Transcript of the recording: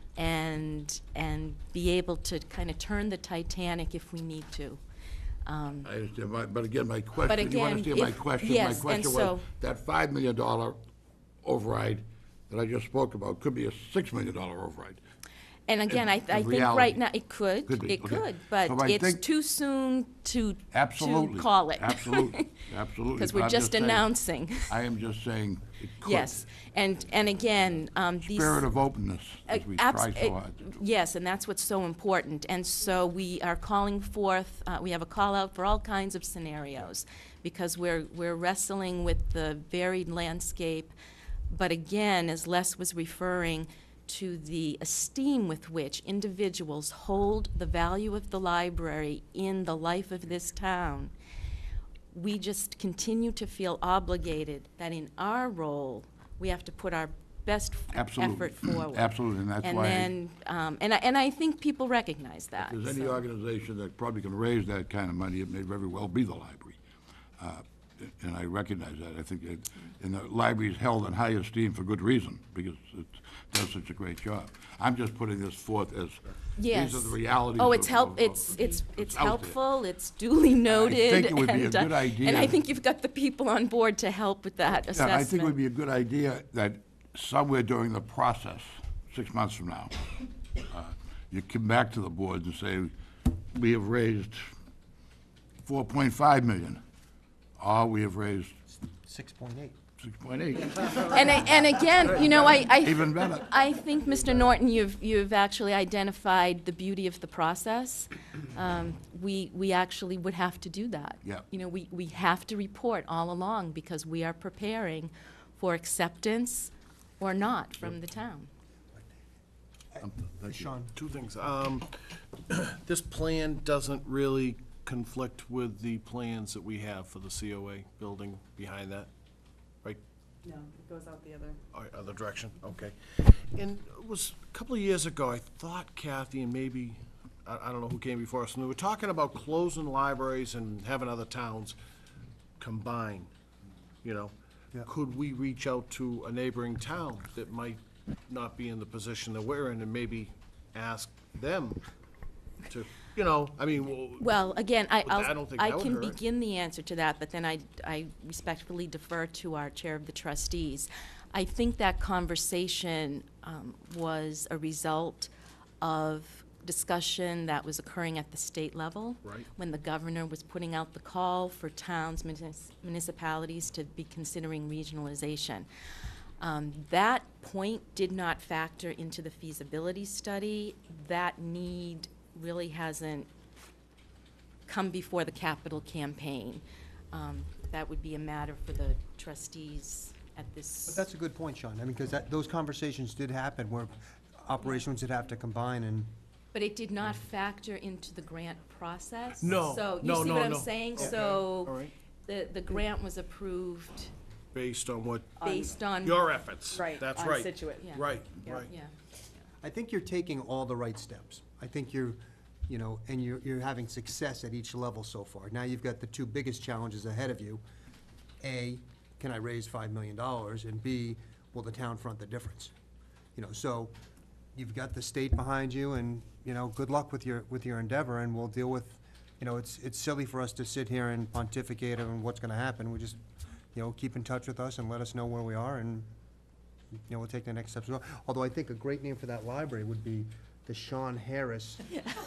and, and be able to kind of turn the Titanic if we need to. Um, I understand, my- but again, my question, you again, understand my if- question? yes, and My question was, so- that $5 million override that I just spoke about could be a $6 million override. And again, I, I in think reality. right now, it could, Could be, it okay. could, but So I it's think- too soon to, Absolutely. to call it. Absolutely, absolutely. Because But we're I'm just saying- announcing. I am just saying it could. Yes, and, and again, um, these. Uh, Spirit of openness, as we Abs- try it- so hard to do. Yes, and that's what's so important. And so we are calling forth, uh, we have a call out for all kinds of scenarios because we're, we're wrestling with the varied landscape. But again, as Les was referring to the esteem with which individuals hold the value of the library in the life of this town, we just continue to feel obligated that in our role, we have to put our best f- Absolutely. effort forward. Absolutely, and that's And why I- then, um, and I, and I think people recognize that. If there's any so- organization that probably can raise that kind of money, it may very well be the library. Uh, And I recognize that. I think that, and the library is held in high esteem for good reason, because it does such a great job. I'm just putting this forth as, Yes. these are the realities. Oh, it's of- help, of- it's, of- it's, it's out there. helpful, it's duly noted. it would be a and, uh, good idea. And I think you've got the people on board to help with that assessment. Yeah, I think it would be a good idea that somewhere during the process, six months from now, uh, you come back to the board and say, we have raised 4.5 million, or we have raised Six point eight. 6.8. And, I- and again, you know, I, I. Even better. I think, Mr. Norton, you've, you've actually identified the beauty of the process. Um, We, we actually would have to do that. Yeah. You know, we, we have to report all along because we are preparing for acceptance or not from the town. Sean, Two things. Um, This plan doesn't really conflict with the plans that we have for the COA building behind that, right? No, it goes out the other. Or Other direction, okay. And it was, a couple of years ago, I thought Kathy and maybe, I I don't know who came before us, and we were talking about closing libraries and having other towns combine, you know? Yeah. Could we reach out to a neighboring town that might not be in the position that we're in and maybe ask them to, you know, I mean, well, Well, again, I, But I I'll, don't think I that would can hurt. begin the answer to that, but then I, I respectfully defer to our Chair of the Trustees. I think that conversation um, was a result of discussion that was occurring at the state level. Right. When the governor was putting out the call for towns, munis- municipalities to be considering regionalization. Um, That point did not factor into the feasibility study. That need really hasn't come before the capital campaign. Um, That would be a matter for the trustees at this. but that's a good point, Sean, I mean, because that, those conversations did happen where operations would have to combine and, But it did not factor into the grant process. No, So, you no, see no, what I'm no. saying? Okay, all So, right. the, the grant was approved based on what, based on. your efforts. Right, That's on right. Situate. Yeah. Right, Yeah. right. Yeah. I think you're taking all the right steps. I think you're, you know, and you're, you're having success at each level so far. Now you've got the two biggest challenges ahead of you. A, can I raise five million dollars? And B, will the town front the difference? You know, so you've got the state behind you and, you know, good luck with your, with your endeavor and we'll deal with, you know, it's, it's silly for us to sit here and pontificate on what's gonna happen. We just, you know, keep in touch with us and let us know where we are and you know, we'll take the next steps. as well. Although I think a great name for that library would be the Sean Harris